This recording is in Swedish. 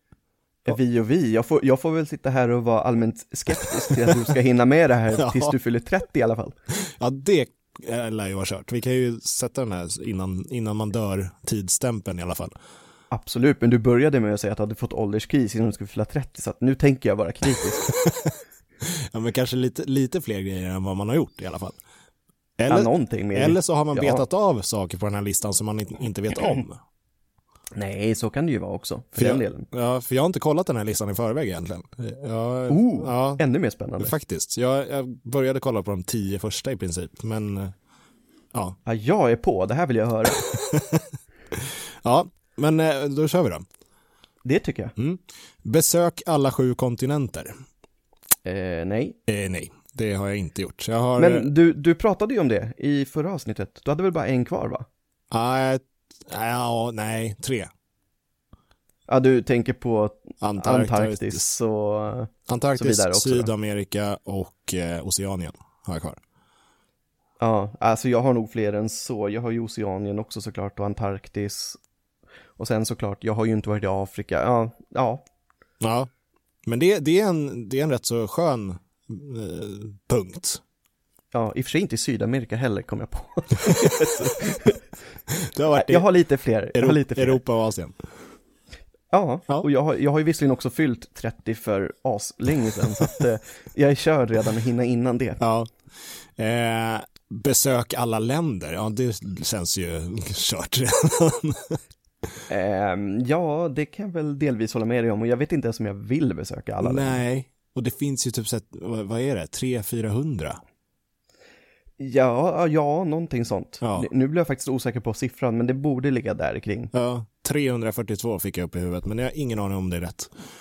Ja. Vi och vi, jag får, jag får väl sitta här och vara allmänt skeptisk till att du ska hinna med det här Ja. tills du fyller 30 i alla fall. Ja, det eh, lär ju vara kört. Vi kan ju sätta den här innan, innan man dör, tidsstämpeln i alla fall. Absolut, men du började med att säga att du hade fått ålderskris innan du skulle fylla 30, så att nu tänker jag vara kritisk. Ja, men kanske lite, lite fler grejer än vad man har gjort i alla fall. Eller, Eller, någonting mer. Eller så har man Ja. betat av saker på den här listan som man in- inte vet om. Nej, så kan det ju vara också, för, För den jag- delen. Ja, för jag har inte kollat den här listan i förväg egentligen. Jag, Oh. ja, Ännu mer spännande. faktiskt. Jag, jag började kolla på de tio första i princip, men eh, ja. Ja, jag är på, det här vill jag höra. Ja, men eh, då kör vi då. Det tycker jag. Besök alla sju kontinenter. Eh, nej. Eh, nej, det har jag inte gjort. Jag har... eh, Men du, du pratade ju om det i förra avsnittet, du hade väl bara en kvar va? ah, eh, ja, nej, tre. Ja, du tänker på Antarktis, Antarktis, Antarktis och... vidare också då. Sydamerika och eh, Oceanien har jag kvar. Ja, alltså jag har nog fler än så. Jag har ju Oceanien också såklart och Antarktis. Och sen såklart, jag har ju inte varit i Afrika. Ja, ja. Ja, men det, det, är, en, det är en rätt så skön eh, punkt. ja i och för sig inte i Sydamerika heller kom jag på. Det har varit i jag har lite fler. Jag har lite Europa, fler. Europa och Asien. Ja, Ja. och jag har, jag har ju visserligen också fyllt 30 för as länge sedan, så att eh, jag är körd redan att hinna innan det. Ja. Eh, besök alla länder, ja det känns ju kört redan. Ehm, ja, det kan jag väl delvis hålla med dig om, och jag vet inte ens om jag vill besöka alla. länder. Nej, och det finns ju typ så här, vad vad är det, 300-400? Ja, ja, någonting sånt. Ja. Nu blir jag faktiskt osäker på siffran, men det borde ligga där kring. Ja, 342 fick jag upp i huvudet, men jag har ingen aning om det är rätt.